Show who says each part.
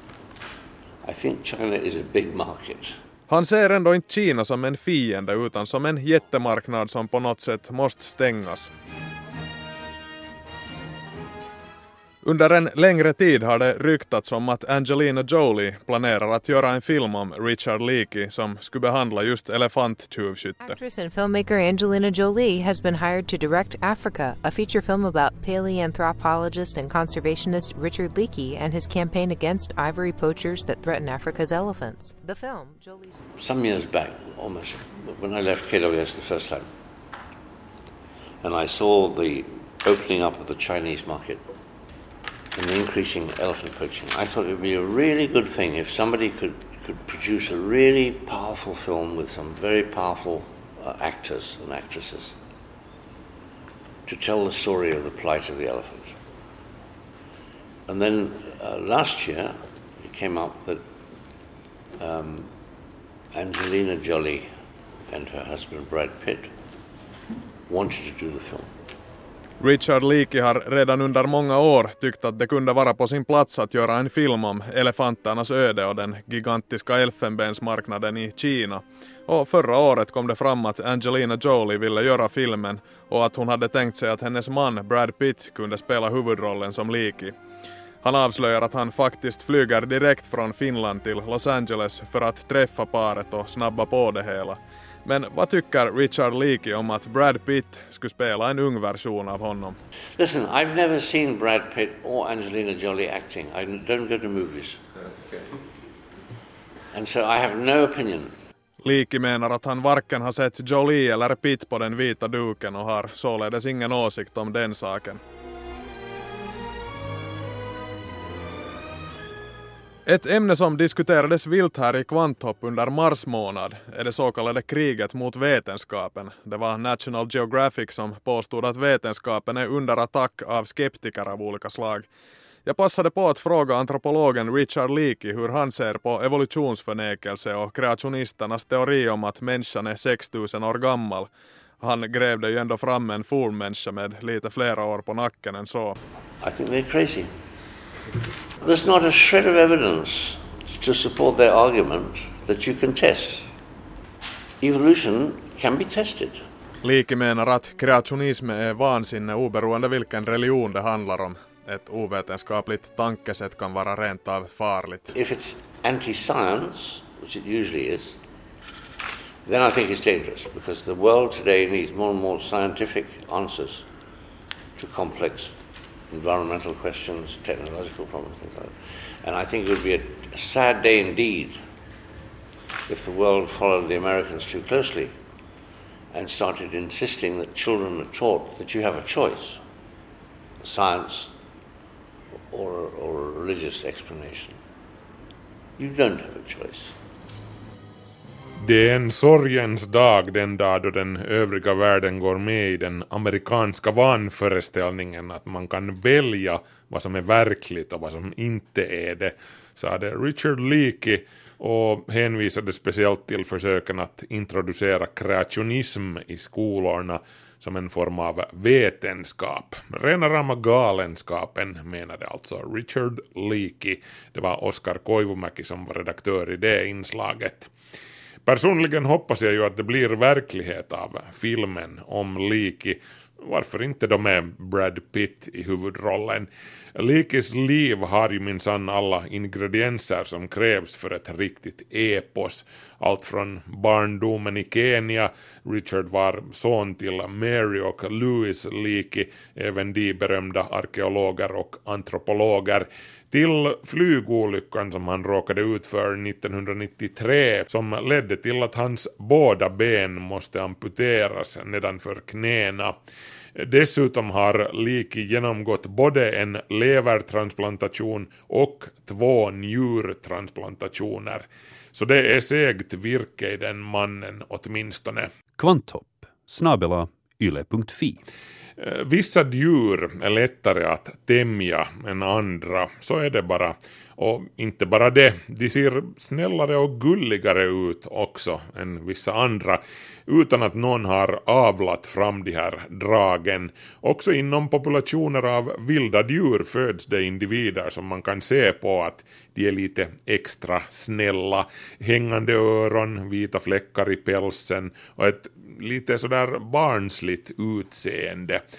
Speaker 1: I think China is a big market.
Speaker 2: Han ser ändå inte Kina som en fiende utan som en jättemarknad som på något sätt måste stängas. Under en längre tid har det ryktats om att Angelina Jolie planerar att göra en film om Richard Leakey som skulle behandla just elefanttjuvskytte.
Speaker 3: Actress and filmmaker Angelina Jolie has been hired to direct Africa, a feature film about paleanthropologist and conservationist Richard Leakey and his campaign against ivory poachers that threaten Africa's elephants. The film, Jolie's
Speaker 1: Some years back, almost, when I left KWS the first time, and I saw the opening up of the Chinese market and the increasing elephant poaching, I thought it would be a really good thing if somebody could, could produce a really powerful film with some very powerful uh, actors and actresses to tell the story of the plight of the elephant. And then uh, last year, it came up that um, Angelina Jolie and her husband Brad Pitt wanted to do the film.
Speaker 2: Richard Leakey har redan under många år tyckt att det kunde vara på sin plats att göra en film om elefanternas öde och den gigantiska elfenbensmarknaden i Kina. Och förra året kom det fram att Angelina Jolie ville göra filmen och att hon hade tänkt sig att hennes man Brad Pitt kunde spela huvudrollen som Leakey. Han avslöjar att han faktiskt flyger direkt från Finland till Los Angeles för att träffa paret och snabba på det hela. Men vad tycker Richard Leakey om att Brad Pitt skulle spela en ung version av honom?
Speaker 1: Listen, I've never seen Brad Pitt or Angelina Jolie acting. I don't go to movies. And so I have no opinion.
Speaker 2: Leakey menar att han varken har sett Jolie eller Pitt på den vita duken och har således ingen åsikt om den saken. Ett ämne som diskuterades vilt här i Kvanthopp under mars månad är det så kallade kriget mot vetenskapen. Det var National Geographic som påstod att vetenskapen är under attack av skeptiker av olika slag. Jag passade på att fråga antropologen Richard Leakey hur han ser på evolutionsförnekelse och kreationisternas teori om att människan är 6000 år gammal. Han grävde ju ändå fram en fornmänniska med lite flera år på nacken än så.
Speaker 1: I think they're crazy. There's not a shred of evidence to support their argument that you can test. Evolution can be tested.
Speaker 2: Att kreationism är vansinne oberoende vilken religion det handlar om. Ett ovetenskapligt tankesätt kan vara rent av farligt.
Speaker 1: If it's anti-science, which it usually is, then I think it's dangerous because the world today needs more and more scientific answers to complex environmental questions, technological problems, things like that. And I think it would be a, sad day indeed if the world followed the Americans too closely and started insisting that children are taught that you have a choice science or, or a religious explanation. You don't have a choice.
Speaker 4: Det är en sorgens dag den dag då den övriga världen går med i den amerikanska vanföreställningen att man kan välja vad som är verkligt och vad som inte är det, sade Richard Leakey och hänvisade speciellt till försöken att introducera kreationism i skolorna som en form av vetenskap. Rena rama galenskapen menade alltså Richard Leakey. Det var Oskar Koivumäki som var redaktör i det inslaget. Personligen hoppas jag ju att det blir verklighet av filmen om Liki, Varför inte då med Brad Pitt i huvudrollen? Likis liv har ju minsann alla ingredienser som krävs för ett riktigt epos. Allt från barndomen i Kenya, Richard var son till Mary och Louis Leakey, även de berömda arkeologer och antropologer, till flygolyckan som han råkade ut för 1993 som ledde till att hans båda ben måste amputeras nedanför knäna. Dessutom har Liki genomgått både en levertransplantation och två njurtransplantationer. Så det är segt virke i den mannen åtminstone.
Speaker 5: Kvanthopp snabela yle.fi
Speaker 4: Eh, vissa djur är lättare att tämja än andra, så är det bara. Och inte bara det, de ser snällare och gulligare ut också än vissa andra, utan att någon har avlat fram de här dragen. Också inom populationer av vilda djur föds det individer som man kan se på att de är lite extra snälla. Hängande öron, vita fläckar i pälsen och ett lite sådär barnsligt utseende.